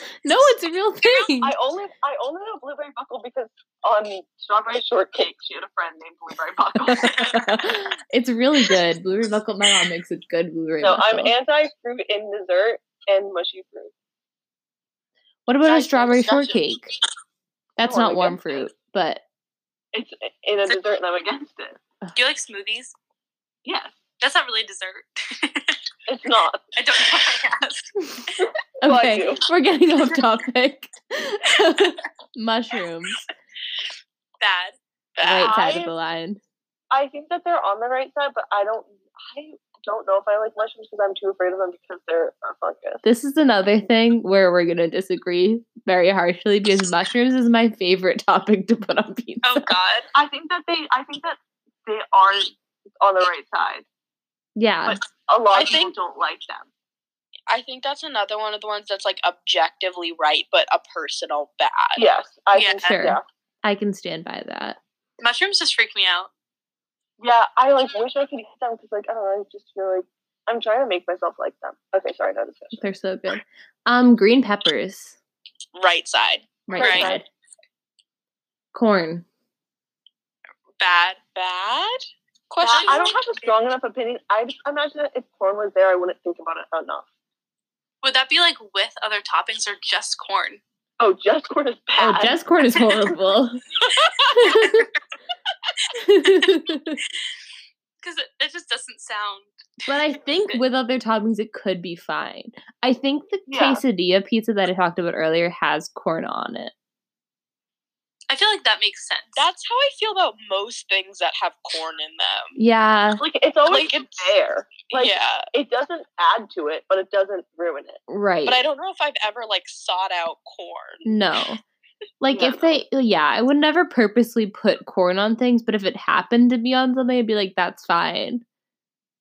no, it's a real thing. I only I only know blueberry buckle because on strawberry shortcake she had a friend named blueberry buckle. it's really good. Blueberry buckle. My mom makes a good blueberry no, buckle. I'm anti fruit in dessert and mushy fruit. what about a Guys, strawberry discussion. shortcake? That's No, I'm not warm against fruit, but It's in a dessert and I'm against it. Do you like smoothies? Yes. That's not really dessert. It's not. I don't know why I asked. Well, Oh, I Okay, do. we're getting off topic. Mushrooms, Bad. right side of I- the line. I think that they're on the right side, but I don't. I don't know if I like mushrooms because I'm too afraid of them because they're a fungus. This is another thing where we're gonna disagree very harshly because mushrooms is my favorite topic to put on pizza. Oh God. I think that they. I think that they are on the right side. Yeah, But- A lot I of people think- don't like them. I think that's another one of the ones that's like objectively right, but a personal bad. Yes, I Yeah, think sure. yeah. I can stand by that. Mushrooms just freak me out. Yeah, I like wish I could eat them because like I don't know, I just feel like I'm trying to make myself like them. Okay, sorry, no discussion. They're so good. Um, green peppers, Right side. right, Right. side. Corn. Bad. Bad? Yeah, Question. I don't have a strong enough opinion. I just imagine that if corn was there, I wouldn't think about it enough. Would that be like with other toppings or just corn? Oh, just corn is bad. Oh, Jess corn is horrible. Because it, it just doesn't sound. But I think with other toppings, it could be fine. I think the Yeah. quesadilla pizza that I talked about earlier has corn on it. I feel like that makes sense. That's how I feel about most things that have corn in them. Yeah, like it's always Like, it's- there. Like yeah. it doesn't add to it, but it doesn't ruin it. right. But I don't know if I've ever like sought out corn. no. Like Yeah. if they, yeah, I would never purposely put corn on things, but if it happened to be on something, I'd be like, that's fine.